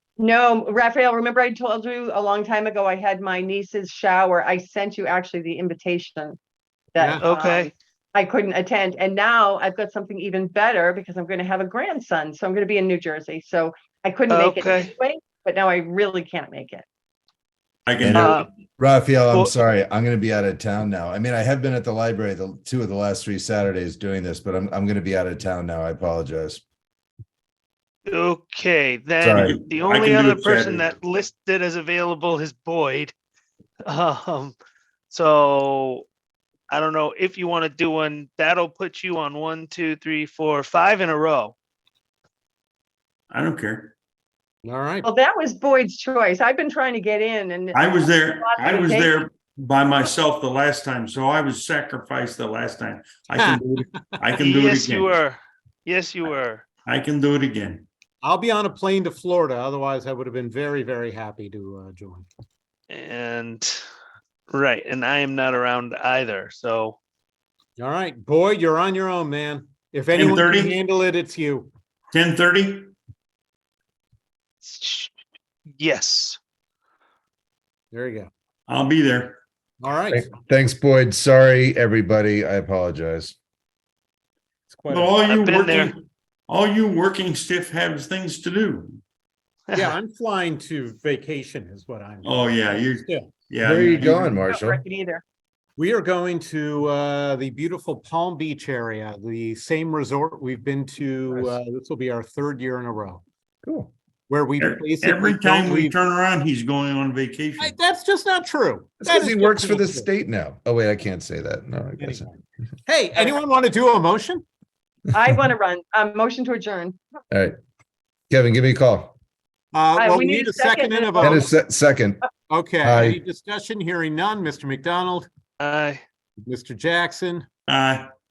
No, Raphael, remember I told you a long time ago, I had my niece's shower. I sent you actually the invitation. that, Yeah. Okay. um, I couldn't attend. And now I've got something even better because I'm going to have a grandson. So I'm going to be in New Jersey. So I couldn't make it Okay. anyway, but now I really can't make it. Um, I can, Uh, Raphael, I'm Well- sorry. I'm going to be out of town now. I mean, I have been at the library the two of the last three Saturdays doing this, but I'm, I'm going to be out of town now. I apologize. Okay, Sorry. then the I can only do other it Saturday. person that listed as available is Boyd. Um, so I don't know if you want to do one, that'll put you on one, two, three, four, five in a row. I don't care. All right. Well, that was Boyd's choice. I've been trying to get in and I was there, I was there by myself the last time, so I was sacrificed the last time. I can, do it- I can do it Yes, you again. were. Yes, you were. I can do it again. I'll be on a plane to Florida. Otherwise, I would have been very, very happy to uh, join. And, right, and I am not around either, so. All right, boy, you're on your own, man. If anyone 10:30? can handle it, it's you. Ten thirty? sh- Yes, There you go. I'll be there. All right. Thank- Thanks, Boyd. Sorry, everybody. I apologize. But all you I've been there. working, all you working stiff has things to do. Yeah, I'm flying to vacation is what I'm. Oh, yeah, you, Yeah. yeah. Where are you you- going, not Marshall? working either. We are going to uh, the beautiful Palm Beach area, the same resort we've been to. Nice. Uh, this will be our third year in a row Cool. where we Every- basically Every don't time we leave- turn around, he's going on vacation. I- That's just not true. That's That 'cause is he just works for not the true. state now. Oh, wait, I can't say that. No, I guess. Anyway. Hey, anyone want to do a motion? I want to run. Um, motion to adjourn. All right. Kevin, give me a call. Uh, Aye, well, we need a second and a That vote. is se- second. Okay, Aye. any discussion? Hearing none. Mr. McDonald, I, Mr. Jackson, Uh,